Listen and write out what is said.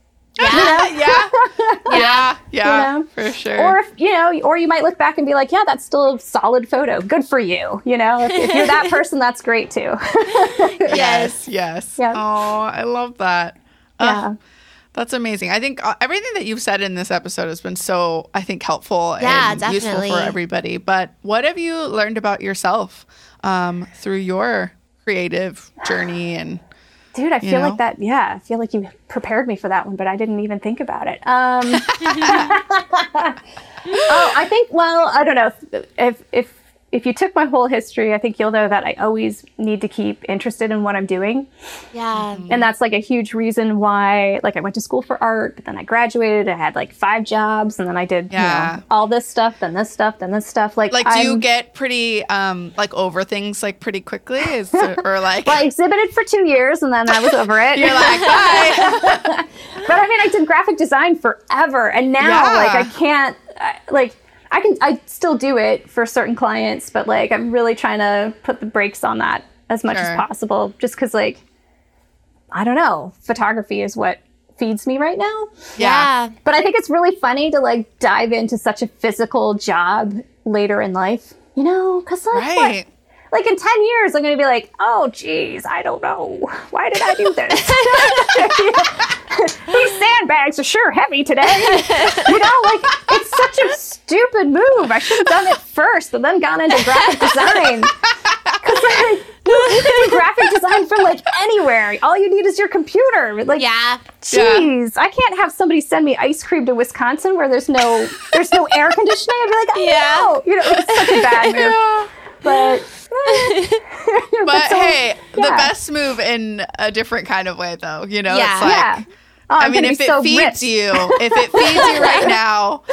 yeah. Yeah. Yeah. You know? For sure. or if, you know or you might look back and be like yeah that's still a solid photo good for you you know if, if you're that person that's great too Yes. yes. Yeah. Oh, I love that. yeah That's amazing. I think uh, everything that you've said in this episode has been so, I think, helpful Yeah, and definitely. useful for everybody. But what have you learned about yourself um, through your creative journey? And dude i feel know? like that yeah i feel like you prepared me for that one but i didn't even think about it um oh i think well i don't know if, if if if you took my whole history i think you'll know that i always need to keep interested in what i'm doing Yeah. and that's like a huge reason why like i went to school for art but then i graduated i had like five jobs and then i did you know, Yeah. all this stuff then this stuff then this stuff like like, do you I'm- get pretty, um, like, over things like pretty quickly? Is there- or like, I exhibited for two years and then I was over it. you're like, bye. but I mean, I did graphic design forever, and now Yeah. like I can't I, like I can I still do it for certain clients, but like I'm really trying to put the brakes on that as much Sure. as possible, just because like I don't know, photography is what feeds me right now. yeah. Yeah. But I think it's really funny to like dive into such a physical job later in life, you know? Because like what- Right. like in 10 years i'm going to be like oh geez i don't know why did i do this these sandbags are sure heavy today you know like it's such a stupid move i should have done it first and then gone into graphic design because like, you you can do graphic design from like anywhere all you need is your computer like Yeah. Jeez, I can't have somebody send me ice cream to Wisconsin where there's no there's no air conditioning. I'd be like, Yeah. oh, no. you know, it's such a bad move. But, but But so- hey, the yeah. best move in a different kind of way, though. You know, Yeah. it's like, yeah. Oh, I I'm mean, gonna if be it so feeds ripped. you, if it feeds you right now,